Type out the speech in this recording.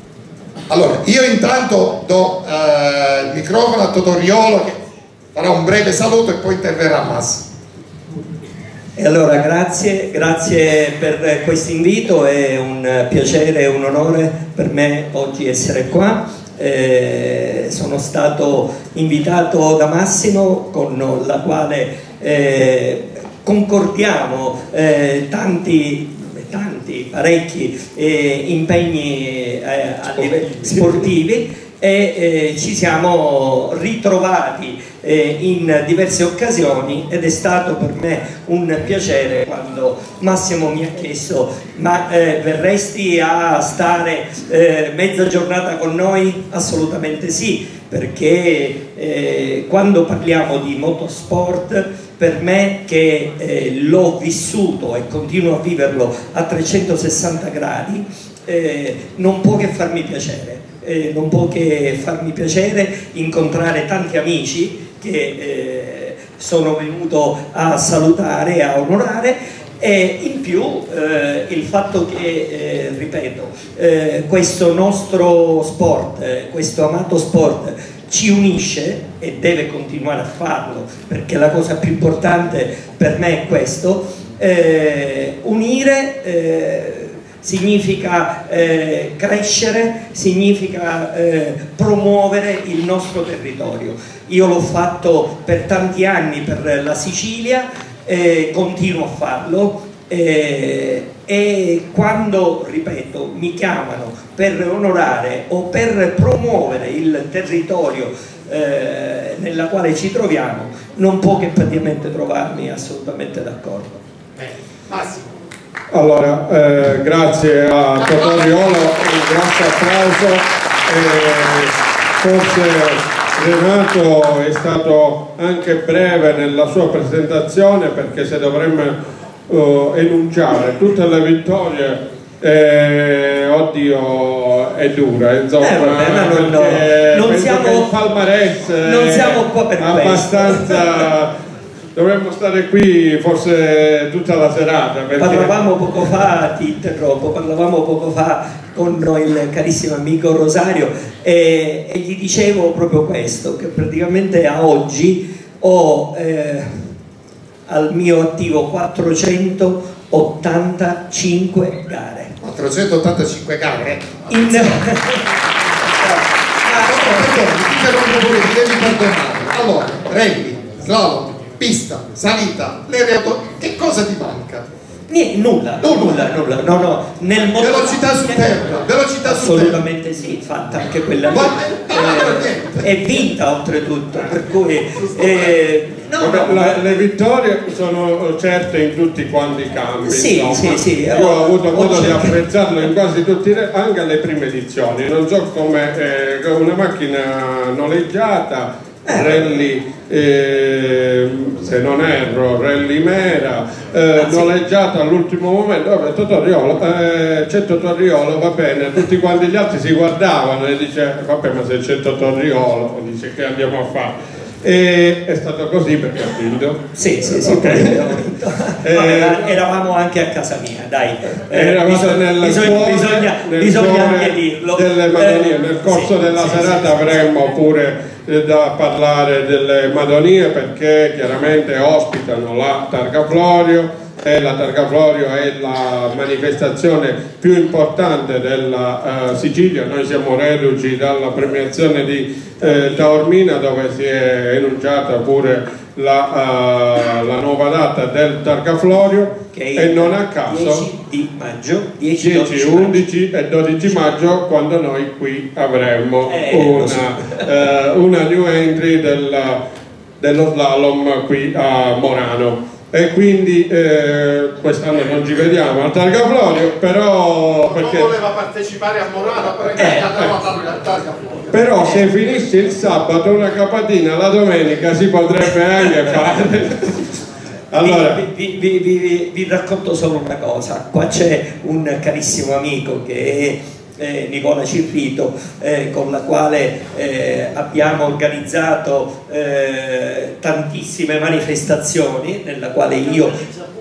Allora, io intanto do eh, il microfono a Totoriolo che farà un breve saluto e poi interverrà Massimo. E allora grazie, grazie per questo invito, è un piacere e un onore per me oggi essere qua. Eh, sono stato invitato da Massimo con la quale eh, concordiamo eh, tanti tanti, parecchi eh, impegni eh, a livelli sportivi e eh, ci siamo ritrovati eh, in diverse occasioni ed è stato per me un piacere quando Massimo mi ha chiesto ma eh, verresti a stare eh, mezza giornata con noi? Assolutamente sì, perché eh, quando parliamo di motorsport per me che eh, l'ho vissuto e continuo a viverlo a 360 gradi eh, non può che farmi piacere eh, non può che farmi piacere incontrare tanti amici che eh, sono venuto a salutare e a onorare e in più eh, il fatto che, eh, ripeto, eh, questo nostro sport, eh, questo amato sport ci unisce e deve continuare a farlo perché la cosa più importante per me è questo, eh, unire significa eh, crescere, significa eh, promuovere il nostro territorio. Io l'ho fatto per tanti anni per la Sicilia, eh, continuo a farlo eh, e quando, ripeto, mi chiamano per onorare o per promuovere il territorio eh, nella quale ci troviamo, non può che praticamente trovarmi assolutamente d'accordo. Massimo. Allora, eh, grazie a Totò Riolo, un grosso applauso. Eh, forse Renato è stato anche breve nella sua presentazione perché se dovremmo uh, enunciare tutte le vittorie eh, oddio è dura insomma eh, vabbè, non, non, non siamo, non siamo qua per abbastanza dovremmo stare qui forse tutta la serata perché... parlavamo poco fa ti interrompo parlavamo poco fa con il carissimo amico Rosario e, e gli dicevo proprio questo che praticamente a oggi ho eh, al mio attivo 485 gare. 485 gare? In... Allora, rally, slalom, pista, salita, l'aereo, che cosa ti manca? Niente, nulla, nulla, nulla, nulla, no, no, nel mondo velocità su terra, velocità su assolutamente sì, fatta anche quella lì, eh, è vinta oltretutto, per cui eh, no, no, la, le vittorie sono certe in tutti quanti i campi, sì, sì, sì, io ho, ho avuto modo di apprezzarlo in quasi tutti, anche alle prime edizioni, non so come eh, una macchina noleggiata rally eh, se non erro rally Mera eh, ah, noleggiato all'ultimo momento. Vabbè Totoriolo eh, c'è Totoriolo va bene tutti quanti gli altri si guardavano e dice vabbè ma se c'è Totoriolo dice che andiamo a fare? E è stato così perché ha vinto. Sì sì sì okay. eh, eravamo anche a casa mia dai. Eh, eravamo nel bisogna, cuore, bisogna, nel bisogna anche dirlo. delle Madonie. Nel corso sì, della sì, serata avremmo pure eh, da parlare delle Madonie perché chiaramente ospitano la Targa Florio e la Targa Florio è la manifestazione più importante della uh, Sicilia, noi siamo reduci dalla premiazione di uh, Taormina dove si è enunciata pure la, uh, la nuova data del Targa Florio e non a caso 10 di maggio 10, 10 11 e 12 maggio quando noi qui avremo eh, una, una new entry del, dello slalom qui a Morano e quindi eh, quest'anno non ci vediamo al Targa Florio però perché non voleva partecipare a Morano perché eh, eh. però se finisse il sabato una capatina la domenica si potrebbe anche fare allora. Vi, vi, vi, vi, racconto solo una cosa qua c'è un carissimo amico che è eh, Nicola Cirrito eh, con la quale eh, abbiamo organizzato eh, tantissime manifestazioni nella quale io